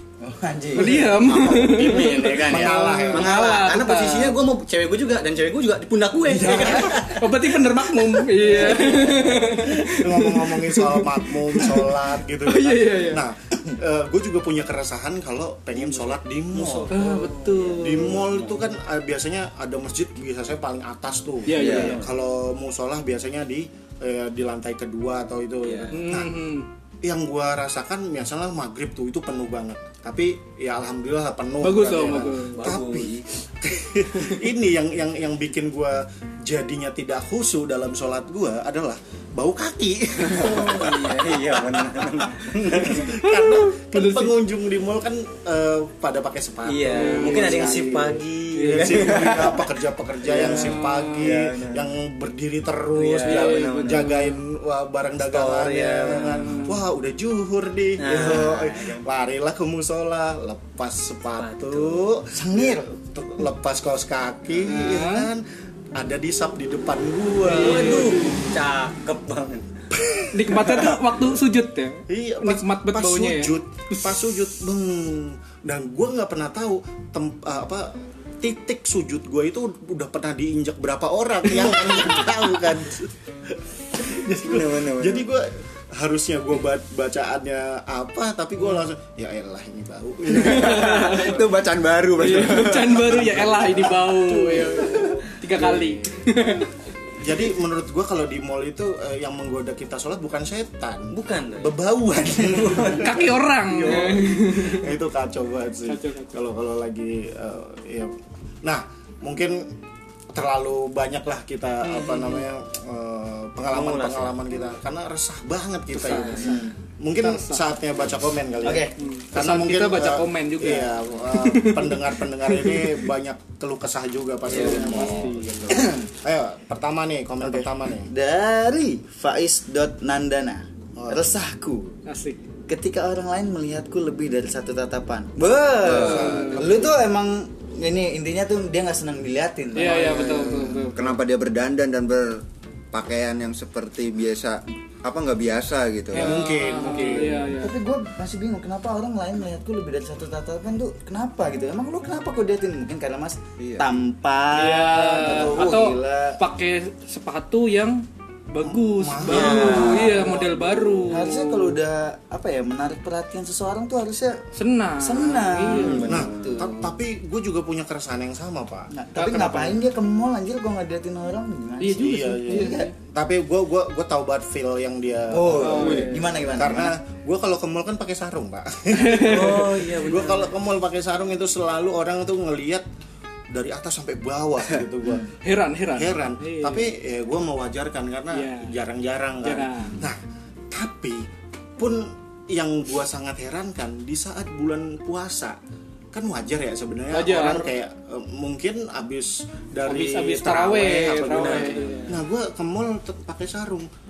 Oh, anjing. Diam. Pimpin ya kan ya. Mengalah ya. Mengalah. Karena Tetap. posisinya gue mau cewek gue juga dan cewek gue juga di pundak gue. ya kan? Oh, berarti bener makmum. Iya. Lu ngomong-ngomongin soal makmum, sholat gitu. kan. iya, iya, iya. Nah, gue juga punya keresahan kalau pengen sholat di mall. Ah, betul. Di mall itu kan eh, biasanya ada masjid biasanya paling atas tuh. Iya, iya, iya. Kalau musola biasanya di eh, di lantai kedua atau itu. Nah, Hmm. yang gua rasakan misalnya maghrib tuh itu penuh banget tapi ya alhamdulillah lah penuh Bagus Kan, ya dong, kan. bagus. tapi ini yang yang yang bikin gua jadinya tidak khusyuk dalam sholat gua adalah bau kaki Iya benar. karena kan pengunjung di mall kan eh, pada pakai sepatu Iya. Mungkin ada yang sip pagi. ya Iya, kan? shift pria, pekerja-pekerja yang shift pagi, yang berdiri terus, Iya, yang iya, bener. jagain wah, barang dagangannya, iya, ya kan. wah udah juhur nih, Nah, gitu. larilah ke musola, lepas sepatu, sengir, lepas kaos kaki, ya kan, ada di sub di depan gua, Waduh, cakep banget. Nikmatnya tuh waktu sujud ya. Iya, pas, Nikmat pas betulnya ya. sujud, pas sujud, beng. Dan gue nggak pernah tahu tem, ah, apa titik sujud gue itu udah pernah diinjak berapa orang yang nggak tahu kan. jadi gue, jadi gua harusnya gue bacaannya apa, tapi gue langsung ya elah ini bau. itu bacaan baru pasti. Iya, Pecahan baru ya elah ini bau. Iya. Tiga kali. jadi menurut gue kalau di mall itu eh, yang menggoda kita sholat bukan setan, Bukan. Doi. bebauan. Kaki orang. Ya, itu kacau banget sih Kacau, kacau. kalau kalau lagi eh, ya nah mungkin terlalu banyak lah kita apa namanya pengalaman pengalaman kita karena resah banget kita ini mungkin saatnya baca komen kali ya Oke. karena Saat mungkin kita baca eh, komen juga. iya pendengar pendengar ini banyak keluh kesah juga Iya, pasti, Gitu. ayo pertama nih komen pertama nih Dari Faiz.nandana. Oh. Resahku Asik. ketika orang lain melihatku lebih dari satu tatapan. Wah, lu tuh emang ini intinya tuh dia nggak senang diliatin. Iya iya betul betul. betul. Kenapa dia berdandan dan berpakaian yang seperti biasa? Apa nggak biasa gitu? Ya, mungkin, mungkin. Iya iya. Tapi gue masih bingung kenapa orang lain melihatku lebih dari satu tatapan tuh kenapa gitu? Emang lu kenapa kok diliatin? Mungkin karena mas Iya. tampan Iya, atau, "Wah, atau gila. pakai sepatu yang bagus baru iya model baru harusnya kalau udah apa ya menarik perhatian seseorang tuh harusnya senang iya, senang Nah, gitu. ta- tapi gue juga punya keresahan yang sama pak. Nah, tapi ngapain dia ke mall anjir gua ngeliatin orang gimana iya sih? Iya, juga sih. iya. Tapi gue gua gua tahu banget feel yang dia. Oh, Iya. gimana gimana? Karena gue kalau ke mall kan pakai sarung pak. oh iya gue kalau ke mall pakai sarung itu selalu orang tuh ngelihat dari atas sampai bawah gitu gue heran heran heran. Iya. Tapi ya, gue mewajarkan karena Iya. jarang-jarang kan. Jarang. Nah, tapi pun yang gue sangat herankan di saat bulan puasa kan wajar ya sebenarnya Wajar. orang kayak eh, mungkin abis dari Abis- abis taraweh taraweh, apa taraweh, gimana. gitu ya. Nah gue ke mall tet- pakai sarung